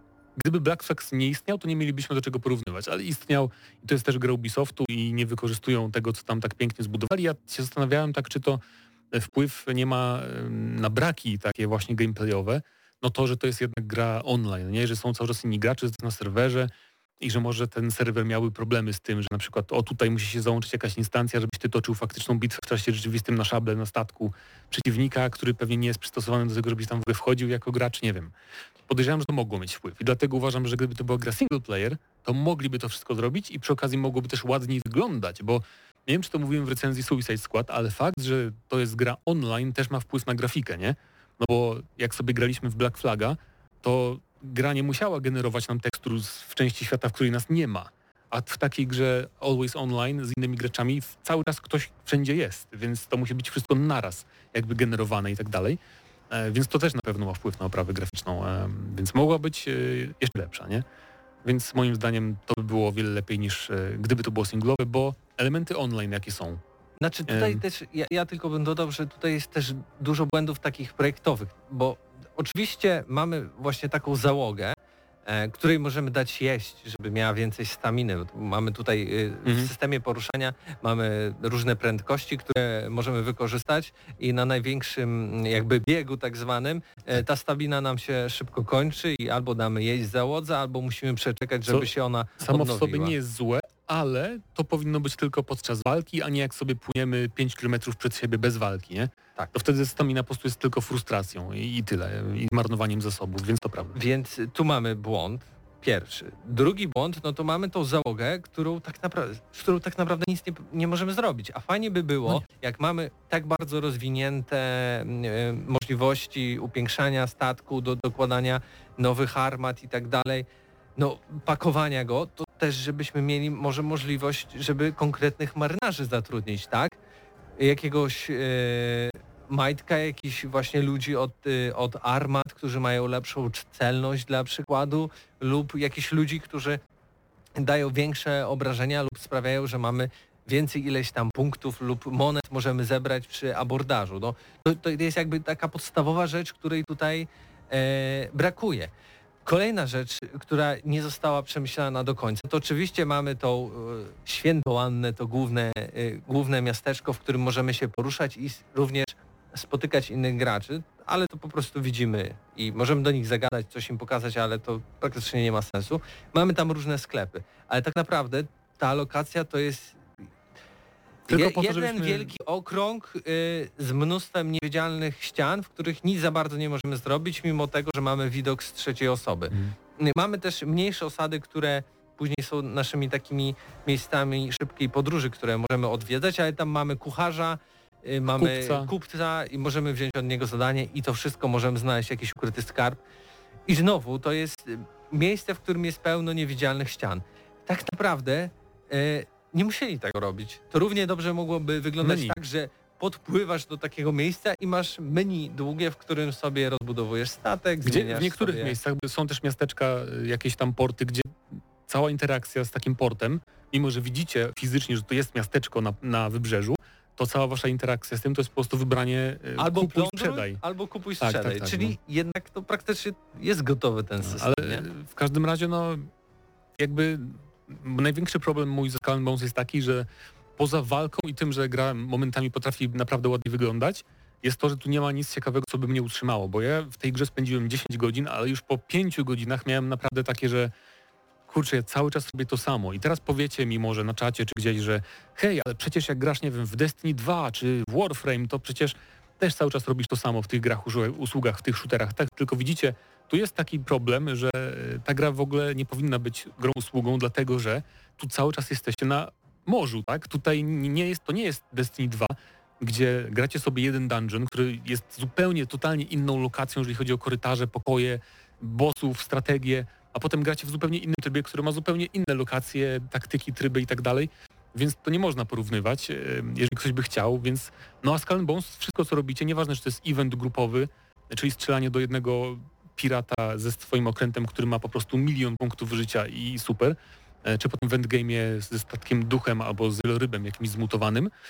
gdyby Black Flags nie istniał, to nie mielibyśmy do czego porównywać, ale istniał i to jest też gra Ubisoftu i nie wykorzystują tego, co tam tak pięknie zbudowali. Ja się zastanawiałem tak, czy to wpływ nie ma na braki takie właśnie gameplayowe, no to, że to jest jednak gra online, nie? że są cały czas inni gracze na serwerze i że może ten serwer miały problemy z tym, że na przykład o tutaj musi się załączyć jakaś instancja, żebyś ty toczył faktyczną bitwę w czasie rzeczywistym na szable, na statku przeciwnika, który pewnie nie jest przystosowany do tego, żebyś tam w ogóle wchodził jako gracz, nie wiem. Podejrzewam, że to mogło mieć wpływ i dlatego uważam, że gdyby to była gra single player, to mogliby to wszystko zrobić i przy okazji mogłoby też ładniej wyglądać, bo nie wiem, czy to mówiłem w recenzji Suicide Squad, ale fakt, że to jest gra online też ma wpływ na grafikę, nie? No bo jak sobie graliśmy w Black Flaga, to gra nie musiała generować nam tekstur w części świata, w której nas nie ma. A w takiej grze Always Online z innymi graczami cały czas ktoś wszędzie jest, więc to musi być wszystko naraz jakby generowane i tak dalej. E, Więc to też na pewno ma wpływ na oprawę graficzną, e, więc mogła być e, jeszcze lepsza, nie? Więc moim zdaniem to by było o wiele lepiej niż e, gdyby to było singlowe, bo elementy online jakie są, Znaczy tutaj Em. też, ja, ja tylko bym dodał, że tutaj jest też dużo błędów takich projektowych, bo oczywiście mamy właśnie taką załogę, której możemy dać jeść, żeby miała więcej staminy. Mamy tutaj y, w Mhm. systemie poruszania mamy różne prędkości, które możemy wykorzystać i na największym jakby biegu tak zwanym e, ta stamina nam się szybko kończy i albo damy jeść załodze, albo musimy przeczekać, Co żeby się ona samo w odnowiła. sobie nie jest złe, ale to powinno być tylko podczas walki, a nie jak sobie płyniemy 5 km przed siebie bez walki, nie? Tak. To wtedy stamina po prostu jest tylko frustracją i, i tyle, i marnowaniem zasobów, więc to prawda. Więc tu mamy błąd pierwszy. Drugi błąd, no to mamy tą załogę, którą tak naprawdę, z którą tak naprawdę nic nie, nie możemy zrobić. A fajnie by było, No jak mamy tak bardzo rozwinięte e, możliwości upiększania statku, do dokładania nowych armat i tak dalej, no pakowania go, to też żebyśmy mieli może możliwość, żeby konkretnych marynarzy zatrudnić, tak? Jakiegoś e, majtka, jakichś właśnie ludzi od, y, od armat, którzy mają lepszą celność dla przykładu, lub jakichś ludzi, którzy dają większe obrażenia lub sprawiają, że mamy więcej ileś tam punktów lub monet możemy zebrać przy abordażu. No, to, to jest jakby taka podstawowa rzecz, której tutaj e, brakuje. Kolejna rzecz, która nie została przemyślana do końca, to oczywiście mamy tą e, świętą Annę, to główne, e, główne miasteczko, w którym możemy się poruszać i również spotykać innych graczy, ale to po prostu widzimy i możemy do nich zagadać, coś im pokazać, ale to praktycznie nie ma sensu. Mamy tam różne sklepy, ale tak naprawdę ta lokacja to jest Tylko po to, jeden żebyśmy- wielki okrąg y, z mnóstwem niewidzialnych ścian, w których nic za bardzo nie możemy zrobić, mimo tego, że mamy widok z trzeciej osoby. Y, Mamy też mniejsze osady, które później są naszymi takimi miejscami szybkiej podróży, które możemy odwiedzać, ale tam mamy kucharza, y, mamy Kupca. kupca. i możemy wziąć od niego zadanie i to wszystko możemy znaleźć jakiś ukryty skarb. I znowu to jest y, miejsce, w którym jest pełno niewidzialnych ścian. Tak naprawdę y, nie musieli tego robić. To równie dobrze mogłoby wyglądać Menu. tak, że podpływasz do takiego miejsca i masz menu długie, w którym sobie rozbudowujesz statek, Gdzie w niektórych sobie... miejscach są też miasteczka, y, jakieś tam porty, gdzie cała interakcja z takim portem, mimo że widzicie fizycznie, że to jest miasteczko na, na wybrzeżu, to cała wasza interakcja z tym to jest po prostu wybranie y, Albo kupuj, plądruj, sprzedaj. albo kupuj, Tak, sprzedaj. tak, tak, Czyli jednak to praktycznie jest gotowy ten system, Ale nie? w każdym razie, no jakby największy problem mój z Skull Bones jest taki, że poza walką i tym, że gra momentami potrafi naprawdę ładnie wyglądać, jest to, że tu nie ma nic ciekawego, co by mnie utrzymało, bo ja w tej grze spędziłem 10 godzin, ale już po 5 godzinach miałem naprawdę takie, że kurczę, ja cały czas robię to samo i teraz powiecie mi może na czacie czy gdzieś, że hej, ale przecież jak grasz, nie wiem, w Destiny 2 czy w Warframe, to przecież też cały czas robisz to samo w tych grach, usłu- usługach, w tych shooterach, tak? Tylko widzicie, tu jest taki problem, że e, ta gra w ogóle nie powinna być grą usługą, dlatego że tu cały czas jesteście na morzu, tak? Tutaj nie jest, to nie jest Destiny 2, gdzie gracie sobie jeden dungeon, który jest zupełnie, totalnie inną lokacją, jeżeli chodzi o korytarze, pokoje, bossów, strategię, a potem gracie w zupełnie innym trybie, który ma zupełnie inne lokacje, taktyki, tryby i tak dalej. Więc to nie można porównywać, e, jeżeli ktoś by chciał, więc no a Skull Bones, wszystko co robicie, nieważne czy to jest event grupowy, czyli strzelanie do jednego pirata ze swoim okrętem, który ma po prostu milion punktów życia i super, e, czy potem w endgame'ie ze statkiem duchem albo z wielorybem jakimś zmutowanym,